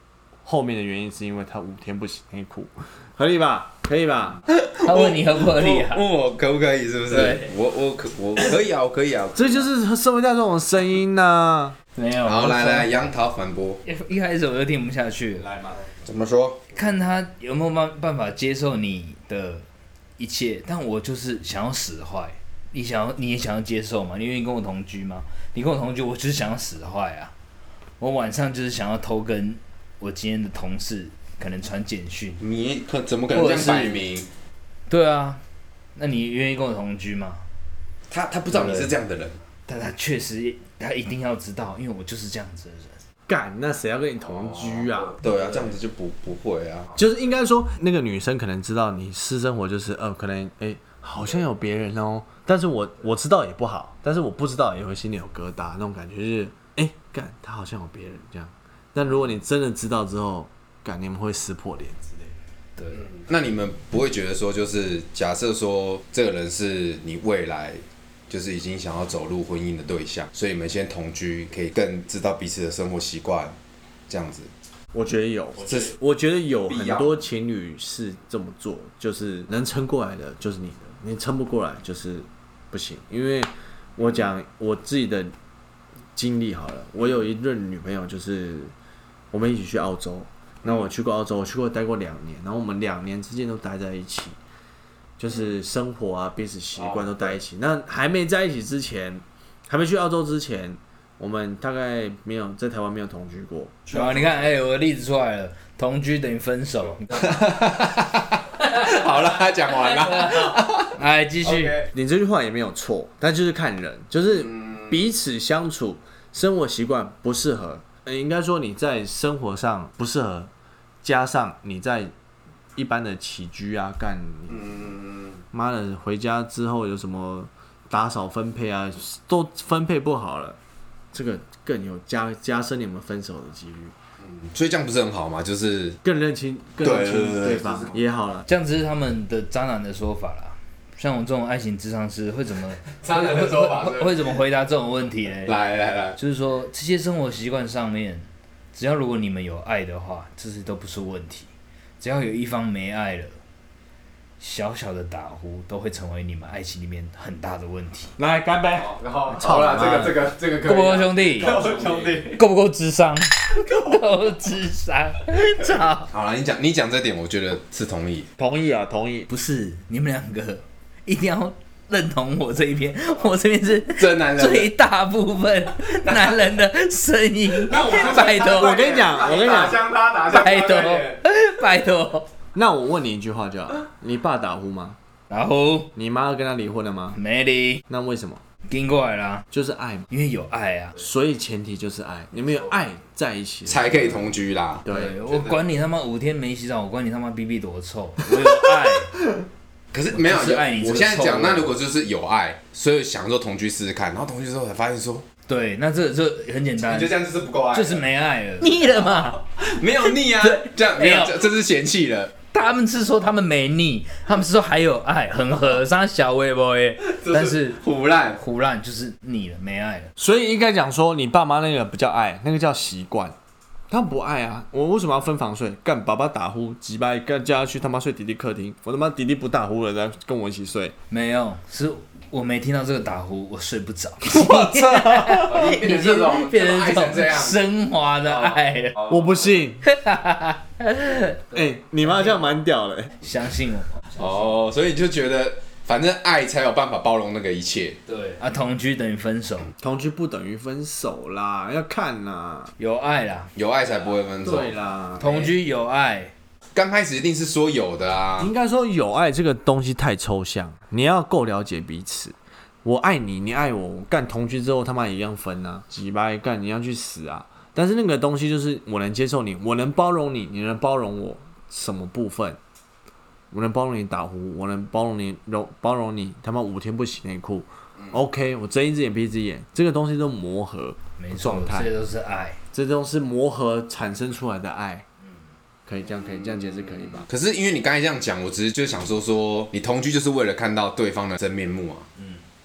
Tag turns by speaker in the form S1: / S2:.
S1: 后面的原因是因为他五天不洗内裤，合理吧？可以吧？
S2: 他问你合不合理啊？
S3: 问我哦可不可以？是不是
S2: 对？
S3: 我我可我可以啊，我可以啊。
S1: 这就是社会大众的声音呐、
S2: 没有。
S3: 好，来来，杨桃反驳，
S2: 一，一开始我就听不下去了。
S3: 怎么说？
S2: 看他有没有办办法接受你的一切，但我就是想要使坏。你想要，你也想要接受吗？你愿意跟我同居吗？你跟我同居，我就是想要使坏啊！我晚上就是想要偷跟我今天的同事可能传简讯。
S3: 你可怎么可能这样摆明？
S2: 对啊，那你愿意跟我同居吗？
S3: 他他不知道你是这样的人，
S2: 但他确实他一定要知道，因为我就是这样子的人。
S1: 干，那谁要跟你同居啊？
S3: 对啊，这样子就不不会啊。
S1: 就是应该说，那个女生可能知道你私生活就是，呃，可能哎、好像有别人哦，但是我我知道也不好，但是我不知道也会心里有疙瘩，那种感觉就是，哎、干，他好像有别人这样。但如果你真的知道之后，干，你们会撕破脸之类的。
S2: 对，
S3: 那你们不会觉得说，就是假设说这个人是你未来就是已经想要走入婚姻的对象，所以你们先同居，可以更知道彼此的生活习惯，这样子。
S1: 我觉得有，
S3: 这是
S1: 我觉得有
S3: 必
S1: 很
S3: 要
S1: 多情侣是这么做，就是能撑过来的就是你的，你撑不过来就是不行。因为我讲我自己的经历好了，我有一任女朋友，就是我们一起去澳洲，那我去过澳洲，我去过待过两年，然后我们两年之间都待在一起，就是生活啊、彼此习惯都待一起。那还没在一起之前，还没去澳洲之前，我们大概没有在台湾没有同居过。
S2: 然后你看，哎、我的例子出来了，同居等于分手。
S3: 好了，他讲完了。
S2: 来，继续。
S1: 你这句话也没有错，但就是看人，就是彼此相处，生活习惯不适合，呃，应该说你在生活上不适合，加上你在一般的起居啊，干你
S3: 嗯
S1: 妈的回家之后有什么打扫分配啊，都分配不好了，这个更有加加深你们分手的几率，
S3: 所以这样不是很好吗？就是
S1: 更认清更认
S3: 对
S1: 清
S3: 对对
S1: 对方也好了。
S2: 这样子是他们的渣男的说法啦。像我这种爱情智商师会怎么
S3: 渣男的说法
S2: 会会会怎么回答这种问题嘞？
S3: 来来来，
S2: 就是说这些生活习惯上面，只要如果你们有爱的话，这些都不是问题。只要有一方没爱了，小小的打呼都会成为你们爱情里面很大的问题。
S1: 来干杯！
S3: 然后
S1: 好啦这个这
S3: 个这个
S2: 够不啊够兄弟？
S3: 兄弟？
S2: 够不够智商？够智商？ 操！
S3: 好了，你讲你讲这点，我觉得是同意。
S1: 同意啊，同意。
S2: 不是你们两个一定要认同我这一边， 我这边是
S3: 真男人
S2: 最大部分男人的声音。拜
S1: 我
S2: 托，
S1: 跟你讲，我跟你讲，
S3: 枪他打
S2: 拜托，拜托。
S1: 那我问你一句话就好，你爸打呼吗？
S2: 然后
S1: 你妈要跟他离婚了吗？
S2: 美丽
S1: 那为什么？
S2: 跟过来啦，
S1: 就是爱嘛，
S2: 因为有爱啊。
S1: 所以前提就是爱，你们有爱在一起
S3: 才可以同居啦。
S1: 对。
S2: 我管你他妈五天没洗澡，我管你他妈逼逼多臭，我有爱。
S3: 可是没有，
S2: 就是爱你
S3: 我
S2: 这个
S3: 现在
S2: 臭
S3: 讲，那
S2: 味
S3: 如果就是有爱，所以想说同居试试看，然后同居之后才发现说，
S2: 对，那这这很简单，
S3: 这样就是不够爱
S2: 嗯就是没爱了，腻了嘛。
S3: 没有腻啊，这样没
S2: 没有
S3: 有，这这是嫌弃了，
S2: 他们是说他们没腻，他们是说还有爱，很合，像小微 博耶。但是
S3: 腐烂。
S2: 胡乱就是腻了，没爱了。
S1: 所以应该讲说，你爸妈那个不叫爱，那个叫习惯。他们不爱啊，我为什么要分房睡？干爸爸打呼，几百干叫他去他妈睡弟弟客厅，我他妈弟弟不打呼了，然后跟我一起睡。
S2: 没有，是我没听到这个打呼，我睡不着。
S1: 我操！
S2: 已经变成这种升华的爱了。
S1: 我不信。哎、你妈这样蛮屌的、
S2: 相信我，
S3: 哦，所以你就觉得，反正爱才有办法包容那个一切。
S2: 对啊，同居等于分手，
S1: 同居不等于分手啦，要看啦。
S2: 有爱啦，
S3: 有爱才不会分手。
S1: 对啦，
S2: 同居有爱，
S3: 刚开始一定是说有的啊，
S1: 应该说有爱这个东西太抽象，你要够了解彼此。我爱你，你爱我，我干同居之后他妈也一样分啊，几掰干你要去死啊！但是那个东西就是我能接受你，我能包容你，你能包容我什么部分？我能包容你打呼，我能包容你容包容你他妈五天不洗内裤、o k 我睁一只眼闭一只眼，这个东西都磨合，
S2: 没错
S1: 状，态
S2: 这些都是爱。
S1: 这都是磨合产生出来的爱。可以这样，可以这样解释可以吧？
S3: 可是因为你刚才这样讲，我只是就想说说，你同居就是为了看到对方的真面目啊，嗯，